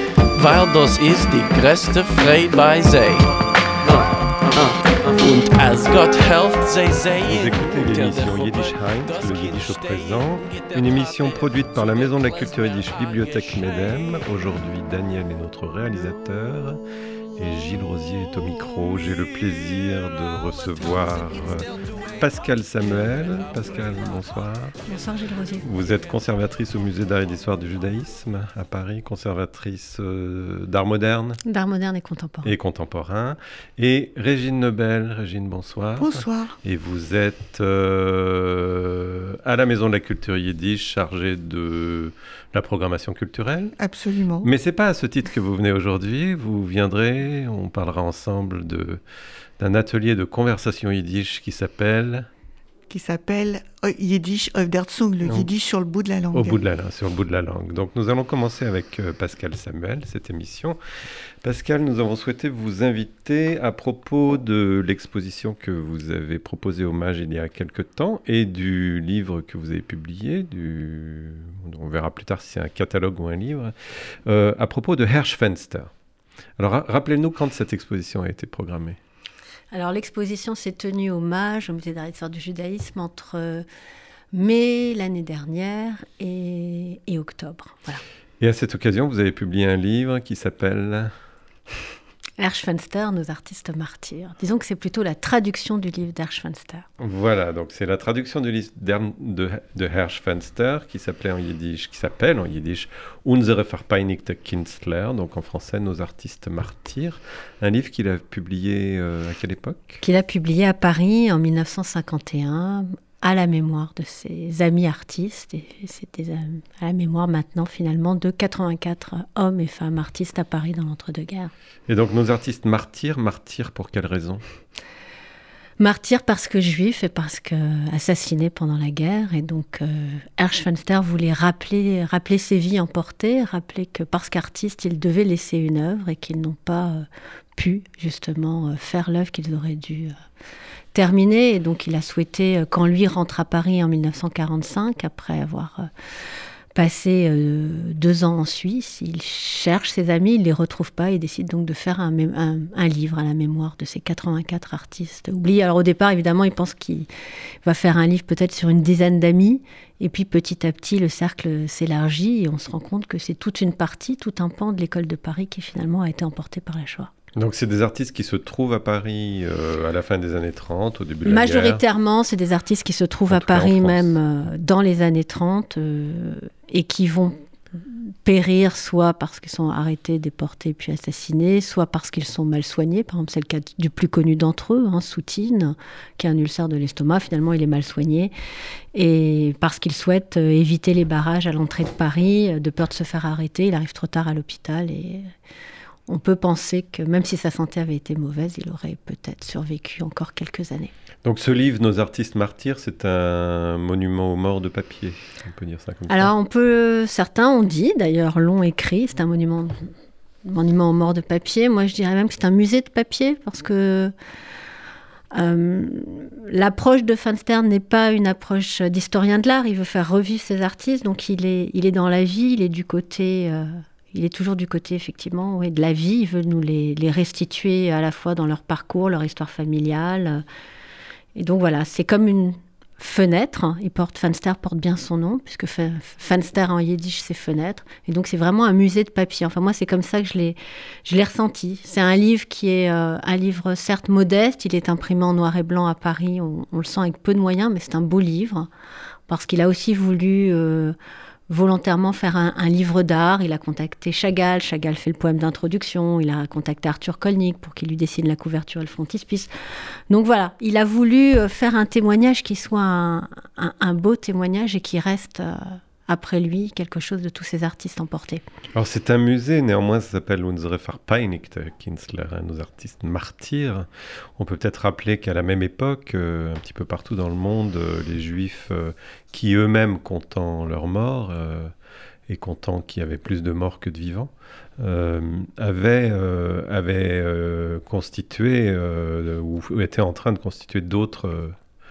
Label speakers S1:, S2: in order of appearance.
S1: weil das ist die größte Freude bei sie. Und als Gott helft, sie
S2: Vous écoutez l'émission Yiddish Heinz, le Yiddish au présent, une émission produite par la Maison de la Culture Yiddish Bibliothèque Medem. Aujourd'hui, Daniel est notre réalisateur et Gilles Rosier est au micro. J'ai le plaisir de recevoir Pascal Samuel. Pascal, bonsoir.
S3: Bonsoir Gilles Rosier.
S2: Vous êtes conservatrice au Musée d'art et d'histoire du judaïsme à Paris, conservatrice euh, d'art moderne
S3: D'art moderne et contemporain.
S2: et contemporain. Et Régine Nobel. Régine, bonsoir.
S4: Bonsoir.
S2: Et vous êtes euh, à la Maison de la Culture Yiddish, chargée de la programmation culturelle.
S4: Absolument.
S2: Mais c'est pas à ce titre que vous venez aujourd'hui. Vous viendrez, on parlera ensemble de d'un atelier de conversation yiddish qui s'appelle
S4: Qui s'appelle euh, Yiddish der Zunge, le
S2: Non.
S4: Yiddish sur le bout de la langue.
S2: Au bout de la langue, sur le bout de la langue. Donc nous allons commencer avec euh, Pascal Samuel, cette émission. Pascal, nous avons souhaité vous inviter à propos de l'exposition que vous avez proposée au Mage il y a quelque temps et du livre que vous avez publié, du... on verra plus tard si c'est un catalogue ou un livre, euh, à propos de Herschfenster. Alors ra- rappelez-nous quand cette exposition a été programmée.
S3: Alors l'exposition s'est tenue au MAGE, au Musée d'art et d'histoire du judaïsme, entre euh, mai l'année dernière et, et octobre.
S2: Et à cette occasion, vous avez publié un livre qui s'appelle...
S3: Herschfenster, nos artistes martyrs. Disons que c'est plutôt la traduction du livre d'Herschfenster.
S2: Voilà, donc c'est la traduction du livre de, de qui s'appelait en yiddish, qui s'appelle en yiddish Unsere verpeinigte Künstler, donc en français Nos artistes martyrs, un livre qu'il a publié euh, à quelle époque?
S3: Qu'il a publié à Paris en 1951 à la mémoire de ses amis artistes. Et c'était euh, à la mémoire maintenant finalement de 84 hommes et femmes artistes à Paris dans l'entre-deux-guerres.
S2: Et donc nos artistes martyrs, martyrs pour quelle raison?
S3: Martyr parce que juif et parce que assassiné pendant la guerre. Et donc, euh, Herschfenster voulait rappeler, rappeler ses vies emportées, rappeler que parce qu'artiste, ils devaient laisser une œuvre et qu'ils n'ont pas euh, pu justement euh, faire l'œuvre qu'ils auraient dû euh, terminer. Et donc, il a souhaité, euh, quand lui rentre à Paris en 1945, après avoir euh, passé euh, deux ans en Suisse, il cherche ses amis, il les retrouve pas, il décide donc de faire un, un- un livre à la mémoire de ces 84 artistes oubliés. Alors au départ, évidemment, il pense qu'il va faire un livre peut-être sur une dizaine d'amis, et puis petit à petit, le cercle s'élargit et on se rend compte que c'est toute une partie, tout un pan de l'école de Paris qui finalement a été emporté par la Shoah.
S2: Donc c'est des artistes qui se trouvent à Paris euh, à la fin des années 30, au début de la guerre.
S3: Majoritairement, c'est des artistes qui se trouvent
S2: En
S3: à Paris même euh, dans les années 30 euh, et qui vont périr soit parce qu'ils sont arrêtés, déportés puis assassinés, soit parce qu'ils sont mal soignés. Par exemple, c'est le cas du plus connu d'entre eux, hein, Soutine, qui a un ulcère de l'estomac. Finalement, il est mal soigné. Et parce qu'il souhaite éviter les barrages à l'entrée de Paris, de peur de se faire arrêter, il arrive trop tard à l'hôpital et on peut penser que même si sa santé avait été mauvaise, il aurait peut-être survécu encore quelques années.
S2: Donc ce livre, Nos artistes martyrs, c'est un monument aux morts de papier, on peut dire ça comme ça.
S3: Alors, on peut, certains ont dit, d'ailleurs, l'ont écrit, c'est un monument, monument aux morts de papier. Moi, je dirais même que c'est un musée de papier, parce que euh, l'approche de Fanster n'est pas une approche d'historien de l'art. Il veut faire revivre ses artistes, donc il est, il est dans la vie, il est du côté. euh, il est toujours du côté, effectivement, de la vie. Il veut nous les, restituer à la fois dans leur parcours, leur histoire familiale. Et donc voilà, c'est comme une fenêtre. Il porte, Fanster porte bien son nom, puisque Fa- Fanster en yiddish, c'est fenêtre. Et donc c'est vraiment un musée de papier. Enfin, moi, c'est comme ça que je l'ai, je ressenti. C'est un livre qui est euh, un livre, certes modeste. Il est imprimé en noir et blanc à Paris. On, on le sent avec peu de moyens, mais c'est un beau livre. Parce qu'il a aussi voulu euh, volontairement faire un, livre d'art. Il a contacté Chagall. Chagall fait le poème d'introduction. Il a contacté Arthur Kolnick pour qu'il lui dessine la couverture et le frontispice. Donc voilà, il a voulu euh, faire un témoignage qui soit un beau témoignage et qui reste euh, après lui quelque chose de tous ces artistes emportés.
S2: Alors c'est un musée, néanmoins ça s'appelle Unsere verpeinigte Künstler, hein, nos artistes martyrs. On peut peut-être rappeler qu'à la même époque, euh, un petit peu partout dans le monde, euh, les juifs euh, qui eux-mêmes comptant leurs morts euh, et comptant qu'il y avait plus de morts que de vivants, euh, euh, euh, constitué euh, ou, étaient en train de constituer d'autres euh,